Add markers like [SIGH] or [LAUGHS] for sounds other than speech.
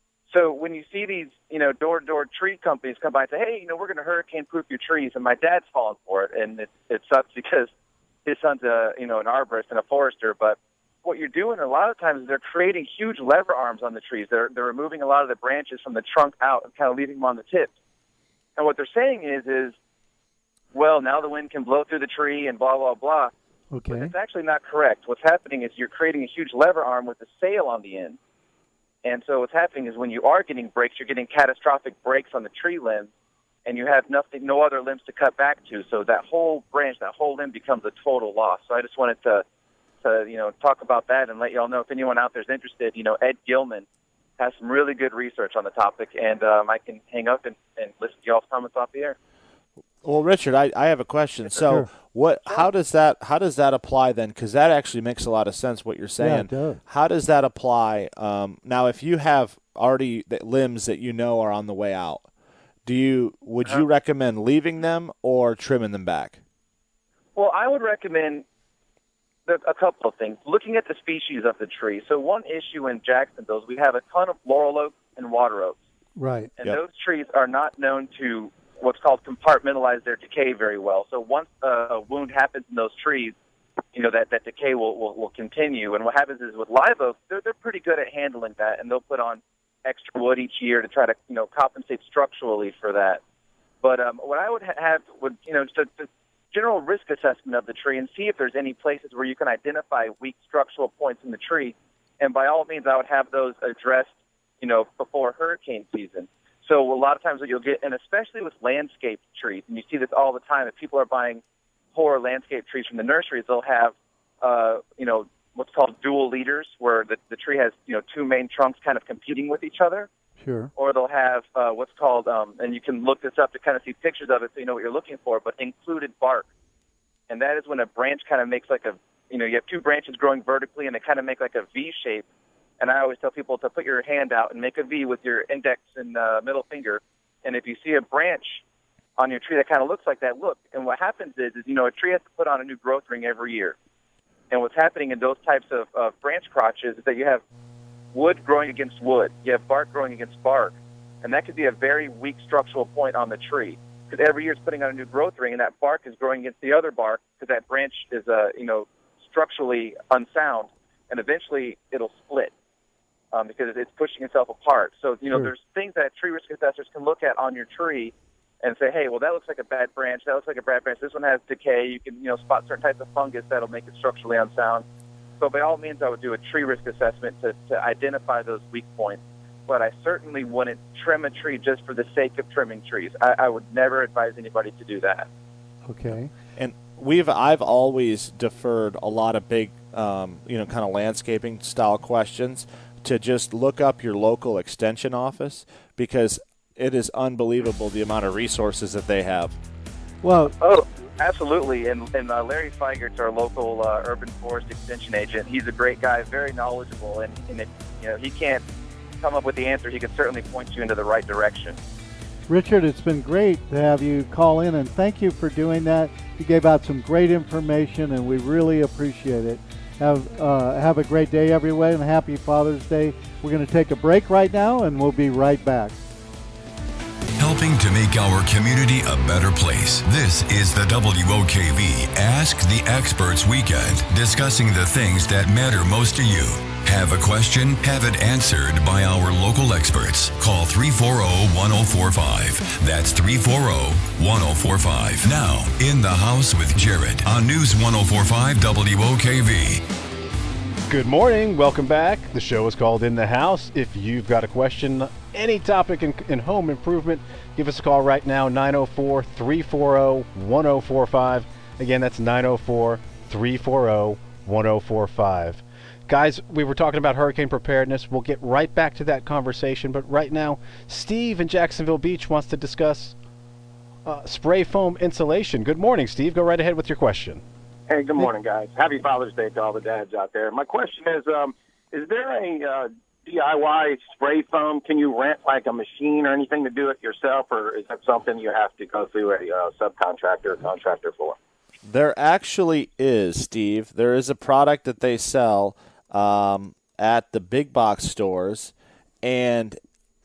So when you see these, you know, door-to-door tree companies come by and say, "Hey, you know, we're going to hurricane-proof your trees," and my dad's falling for it, and it, it sucks [LAUGHS] because his son's a, you know, an arborist and a forester. But what you're doing a lot of times is they're creating huge lever arms on the trees. They're they're removing a lot of the branches from the trunk out and kind of leaving them on the tips. And what they're saying is, is, well, now the wind can blow through the tree and blah blah blah. But Okay. it's actually not correct. What's happening is you're creating a huge lever arm with a sail on the end. And so what's happening is when you are getting breaks, you're getting catastrophic breaks on the tree limb, and you have nothing, no other limbs to cut back to. So that whole branch, that whole limb becomes a total loss. So I just wanted to, to you know, talk about that and let y'all know if anyone out there is interested. You know, Ed Gilman has some really good research on the topic, and um, I can hang up and, and listen to y'all's comments off the air. Well, Richard, I, I have a question. So, Sure. what? How does that? How does that apply then? Because that actually makes a lot of sense. What you're saying. it does. How does that apply? Um, now, if you have already the limbs that you know are on the way out, do you would you recommend leaving them or trimming them back? Well, I would recommend the, a couple of things. Looking at the species of the tree. So one issue in Jacksonville is we have a ton of laurel oaks and water oaks, Right. and Yep. those trees are not known to what's called compartmentalize their decay very well. So once a, a wound happens in those trees, you know that that decay will, will will continue. And what happens is with live oaks, they're they're pretty good at handling that, and they'll put on extra wood each year to try to you know compensate structurally for that. But um, what I would ha- have would you know just a, just general risk assessment of the tree and see if there's any places where you can identify weak structural points in the tree. And by all means, I would have those addressed, you know, before hurricane season. So a lot of times what you'll get, and especially with landscape trees, and you see this all the time, if people are buying poor landscape trees from the nurseries, they'll have, uh, you know, what's called dual leaders, where the, the tree has, you know, two main trunks kind of competing with each other Sure. or they'll have uh, what's called, um, and you can look this up to kind of see pictures of it so you know what you're looking for, but included bark. And that is when a branch kind of makes like a, you know, you have two branches growing vertically and they kind of make like a V shape. And I always tell people to put your hand out and make a V with your index and uh, middle finger. And if you see a branch on your tree that kind of looks like that, look. And what happens is, is you know, a tree has to put on a new growth ring every year. And what's happening in those types of, of branch crotches is that you have wood growing against wood. You have bark growing against bark. And that could be a very weak structural point on the tree. Because every year it's putting on a new growth ring, and that bark is growing against the other bark because that branch is, uh, you know, structurally unsound. And eventually it'll split um, because it's pushing itself apart. So, you know, Sure. there's things that tree risk assessors can look at on your tree and say, hey, well, that looks like a bad branch. That looks like a bad branch. This one has decay. You can, you know, spot certain types of fungus that'll make it structurally unsound. So by all means, I would do a tree risk assessment to, to identify those weak points. But I certainly wouldn't trim a tree just for the sake of trimming trees. I, I would never advise anybody to do that. Okay. And we've I've always deferred a lot of big, um, you know, kind of landscaping style questions to just look up your local extension office because it is unbelievable the amount of resources that they have. Well, Oh, absolutely. And, and uh, Larry Figart's our local uh, urban forest extension agent. He's a great guy, very knowledgeable, and, and if you know he can't come up with the answer, he can certainly point you into the right direction. Richard, it's been great to have you call in, and thank you for doing that. You gave out some great information, and we really appreciate it. Have uh, have a great day, everyone, and happy Father's Day. We're going to take a break right now, and we'll be right back. Helping to make our community a better place. This is the WOKV Ask the Experts Weekend, discussing the things that matter most to you. Have a question? Have it answered by our local experts. Call 340 1045. That's 340 1045. Now, in the house with Jared on News 1045 WOKV. Good morning. Welcome back. The show is called In the House. If you've got a question, any topic in, in home improvement, give us a call right now 904 340 1045. Again, that's 904 340 1045. Guys, we were talking about hurricane preparedness. We'll get right back to that conversation, but right now, Steve in Jacksonville Beach wants to discuss uh, spray foam insulation. Good morning, Steve. Go right ahead with your question. Hey, good morning, guys. Happy Father's Day to all the dads out there. My question is, um, is there a uh, DIY spray foam? Can you rent like a machine or anything to do it yourself, or is that something you have to go through a uh, subcontractor or contractor for? There actually is, Steve. There is a product that they sell um, at the big box stores, and